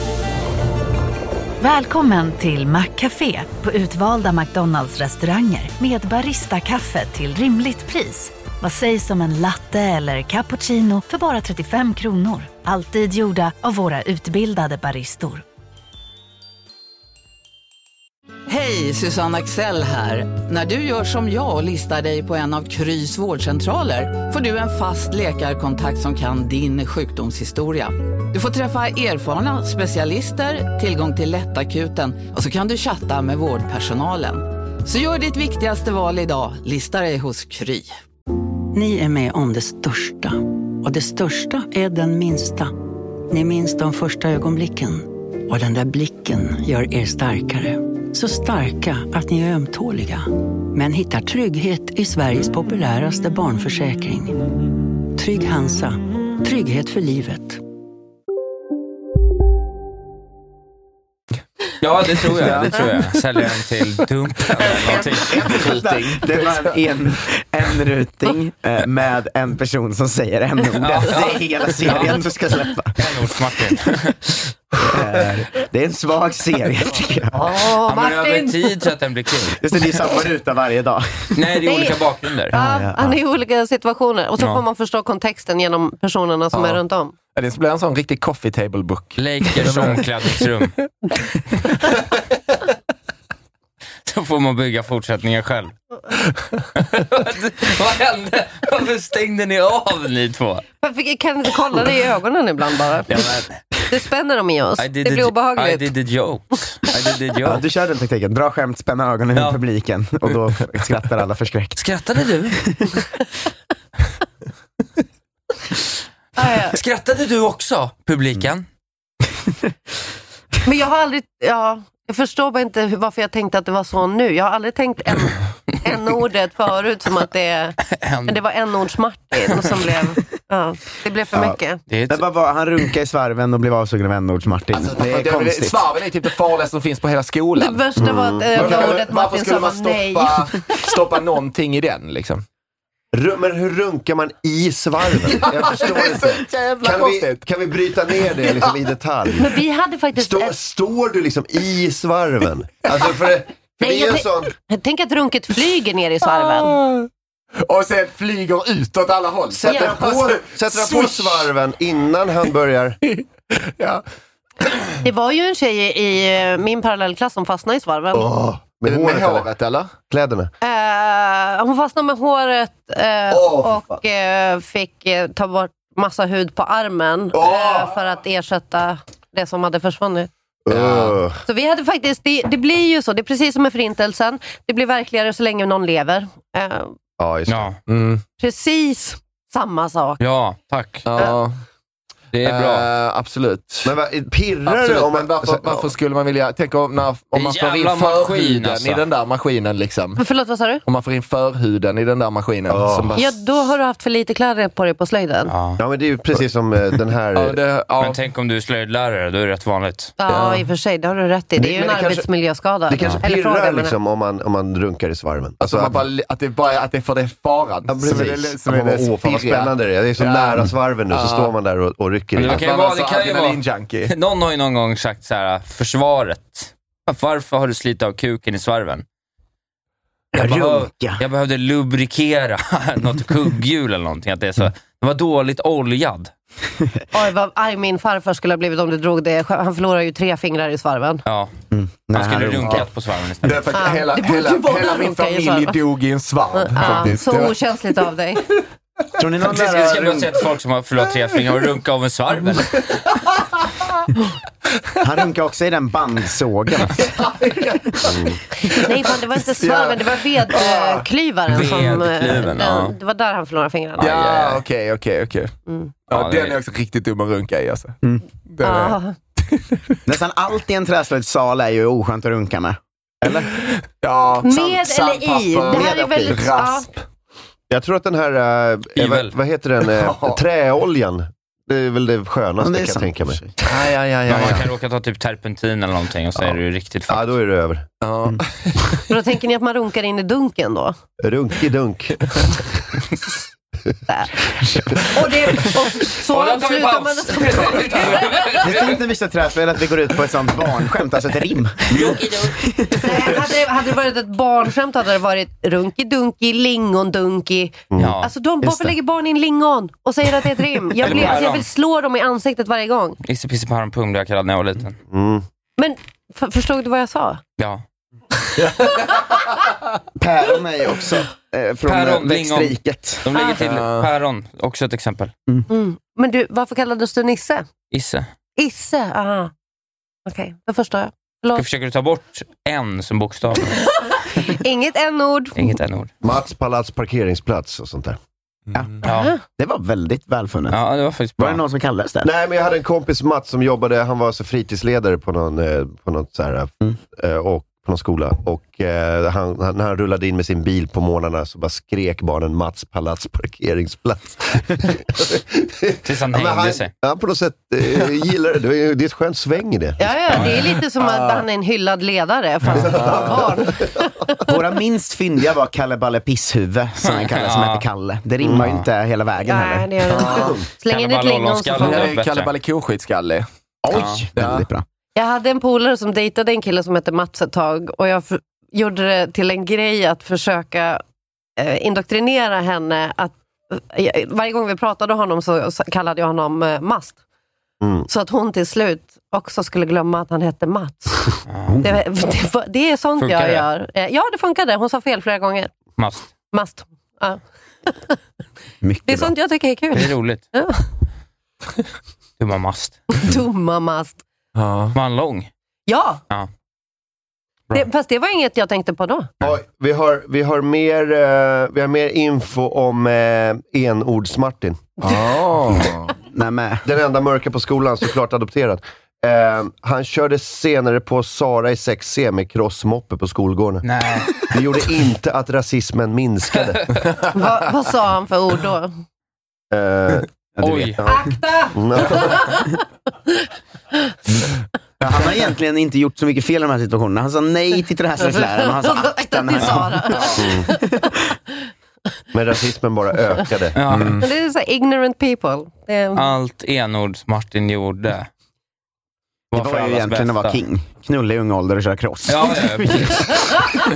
Välkommen till Maccafé på utvalda McDonalds restauranger med Baristakaffe till rimligt pris. Vad sägs om en latte eller cappuccino för bara 35 kronor? Alltid gjorda av våra utbildade baristor. Hej, Susanne Axel här. När du gör som jag och listar dig på en av Krys vårdcentraler får du en fast läkarkontakt som kan din sjukdomshistoria. Du får träffa erfarna specialister, tillgång till lättakuten och så kan du chatta med vårdpersonalen. Så gör ditt viktigaste val idag, listar dig hos Kry. Ni är med om det största. Och det största är den minsta. Ni minns de första ögonblicken. Och den där blicken gör er starkare. Så starka att ni är ömtåliga. Men hittar trygghet i Sveriges populäraste barnförsäkring. Trygg Hansa. Trygghet för livet. Ja, det tror jag. Det tror jag. Säljer den till Dumpen eller någonting. Det var en, en ruting eh, med en person som säger en ord. Det är hela serien du ska släppa. En ortsmartin. Eh, Det är en svag serie tycker jag. Åh, Han behöver Martin! tid så att den blir kul. Just det, det är samma ruta varje dag. Nej, det är Nej. olika bakgrunder. Ja, han är i olika situationer. Och så Ja. får man förstå kontexten genom personerna som Ja. är runt om. Ja, Det blir en sån riktig coffee table book. Lakers omklädningsrum. Så får man bygga fortsättningen själv. Vad hände? Varför stängde ni av ni två? Varför kan inte kolla dig i ögonen ibland bara? Ja, men, Det spänner dem i oss. Det I did blir the- I obehagligt. did the jokes. I did the Ja, jokes. du kör den taktiken. Dra skämt, spänna ögonen Ja. i publiken och då skrattar alla förskräckt. Skrattade du? Ah, ja. Skrattade du också, publiken? Men jag har aldrig, ja, jag förstår bara inte hur- varför jag tänkte att det var så nu. Jag har aldrig tänkt en, en ordet förut som att det, En- det var en ords martin som blev, ja, det blev för Ja. mycket. Det är ett Men vad var, han runkade i svarven och blev avsugen av vänords-Martin. det är konstigt. Svarven är typ det farligaste som finns på hela Det skolan. värsta var att eh, det ordet varför martin skulle sa var man nej. stoppa, stoppa någonting i den? Liksom? Ru- Men hur runkar man i svarven? Jag förstår inte. jävla Kan vi, kan vi bryta ner det liksom i detalj? Men vi hade faktiskt, Stå, står du liksom i svarven? Alltså för, för Nej, det är jag en vet- sån... ett, tänk att runket flyger ner i svarven. Ah. Och sen flyger utåt alla håll. Sätter han på, Alltså, sätter han på Swish. svarven innan han börjar... Ja. Det var ju en tjej i eh, min parallellklass som fastnade i svarven. Åh, med Med håret, eller? håret eller? Kläderna. Eh, hon fastnade med håret eh, Åh, och eh, fick eh, ta bort massa hud på armen Åh. eh, för att ersätta det som hade försvunnit. Ugh. Så vi hade faktiskt, det, det blir ju så, det är precis som med förintelsen. Det blir verkligare så länge någon lever. Eh, Ja, just det. Ja, Mm. precis samma sak. ja, tack. Ja, Det är bra. Eh, absolut. Men va, pirrar det Absolut, om men man... alltså, alltså, varför, varför skulle man vilja... Tänk om, när, om man får in Jävla maskin, förhuden alltså. i den där maskinen. Liksom. Men förlåt, vad sa du? Om man får in förhuden i den där maskinen. Ja. Som bara, Ja, då har du haft för lite kläder på dig på slöjden. Ja, Ja. Ja, men det är ju precis som eh, den här... Ja, det, ja. Alltså, Men tänk om du är slöjdlärare, då är det rätt vanligt. i och för sig, det har du rätt i. Det är ju Men en det kanske- arbetsmiljöskada. Det kanske Eller fråga, pirrar menar jag. liksom om man, om man runkar i svarven. Alltså, man bara, att, det bara, att det är för det faran. Ja, som är det, precis. som är Att man det bara, Åh, fan vad spirriga. spännande det är. Det är så Ja. nära svarven nu, så Ja. står man där och, och rycker i Men den. det kan ju man vara, var det så kan ju vara. adrenalinjunkie. Någon har ju någon gång sagt så här, försvaret. Varför har du slitit av kuken i svarven? Jag, behöv, Runka. jag behövde lubrikera något kugghjul eller någonting. Att det, är så, det var dåligt oljad. Oj, vad arg min farfar skulle ha blivit om du drog det. Han förlorar ju tre fingrar i svarven. Ja, Mm. Nej, man skulle han runkar. runkat på svarven Det istället. är för Ja, att hela, det borde hela, ju vara hela min någon okej, familj så. dog i en svamp. Ja, faktiskt. Det så var- okänsligt av dig. Tror ni någon Jag ska lärare jag bara säga till folk som har förlorat tre fingrar och runkat av en svarv. eller? Han runkar också i den bandsågen. Nej, fan, det var inte svarven, det var vedklyvaren. Som, eh, Vedklyven, ja. den, det var där han förlorade fingrarna. Ja, okej, okej, okej. Mm. Ja, Ja, det Den vet. är också riktigt dum att runka i alltså. Den är- Ja. Nästan allt i en träslöjdssal är ju oskönt att runka med. Ja, Med sand- eller i? sandpapper, Det här är väldigt... Ja, Rasp. Jag tror att den här, eh, eh, Ivel. vad, vad heter den, eh, Ja. träoljan. Det är väl det Men skönaste det är kan jag sant. tänka mig. Ja, ja, ja, Men ja, man ja. kan råka ta typ terpentin eller någonting och så är det ju riktigt Ja, fucked. då är det över. ja. men då tänker ni att man runkar in i dunken då? Runkidunk. Där. Och, det, och så Och där tar vi avslutar man paus. Det är fint när vissa träslöjd att vi går ut på ett sånt barnskämt, alltså ett rim. Nej, hade, hade det varit ett barnskämt hade det varit runki-dunki, lingondunki. Ja. Alltså de, Just varför det. lägger barn in lingon och säger att det är ett rim? Jag, blir, alltså, jag vill slå dem i ansiktet varje gång. Isse pisse päronpung blev jag kallad när jag var liten. Mm. Men f- förstod du vad jag sa? Ja. Päron är ju också eh, från Päron, Päron, lingon. växtriket. De lägger till Ah. päron, också ett exempel. Mm. Men du, varför kallades du Nisse? Isse. Isse, aha. Okej, då förstår jag. Jag försöker ta bort en som bokstav. Inget n-ord. Inget n-ord. Mats palats parkeringsplats och sånt där. Mm. Ja. Det var väldigt välfunnet. ja, det var faktiskt Var det bra. någon som kallades det? Nej, men jag hade en kompis, Mats, som jobbade, han var alltså fritidsledare på någon, eh, på något så här, Mm. eh, och på någon skola. Och eh, han, han, när han rullade in med sin bil på morgnarna så bara skrek barnen Mats palats parkeringsplats. Tills han Ja, men hängde han, sig. han på något sätt eh, gillar det. det. är- Det är ett skönt sväng i det. Ja, ja, det är lite som att han är en hyllad ledare, fast han var barn. Våra minst fyndiga var Kalle Balle Pisshuvud, som han kallades, som Ja. hette Kalle. Det rimmar ju inte hela vägen Nej, heller. det gör det inte. Släng in ett Kannibal lingon så Ollonskalle. får man. bättre. Kalle Balle Koskitskalle. Oj, Ja. väldigt bra. Jag hade en polare som dejtade en kille som hette Mats ett tag och jag f- gjorde det till en grej att försöka eh, indoktrinera henne. att eh, Varje gång vi pratade om honom så så kallade jag honom eh, Mast. Mm. Så att hon till slut också skulle glömma att han hette Mats. Det, var- det, var- det är sånt Funkar jag det? gör. Eh, Ja, det funkade. Hon sa fel flera gånger. Mast. Mast. Ja. Det är Mycket bra. sånt jag tycker är Det är kul. roligt. Ja. Dumma mast. Dumma Mast. Ja. Var han lång? Ja! Ja. Bra. Det, fast det var inget jag tänkte på då. Ja, vi, har, vi, har mer, eh, vi har mer info om eh, enords-Martin. Nej, men, Den enda mörka på skolan, såklart adopterad. Eh, han körde senare på Sara i 6C med crossmoppe på skolgården. Nej. Det gjorde inte att rasismen minskade. Va, vad sa han för ord då? Eh, ja, du vet. Oj. ja. Akta! Ja, Han har egentligen inte gjort så mycket fel i de här situationerna. Han sa nej till träslöjdsläraren och alltså han sa "Ah, akta den till här. Sara. Men rasismen bara ökade. Ja. Mm. Men Det är så här ignorant people. Det är, Allt enords Martin gjorde Det var för var ju allas egentligen att vara bästa. king. Knulla i ung ålder och köra cross. Ja, ja, precis.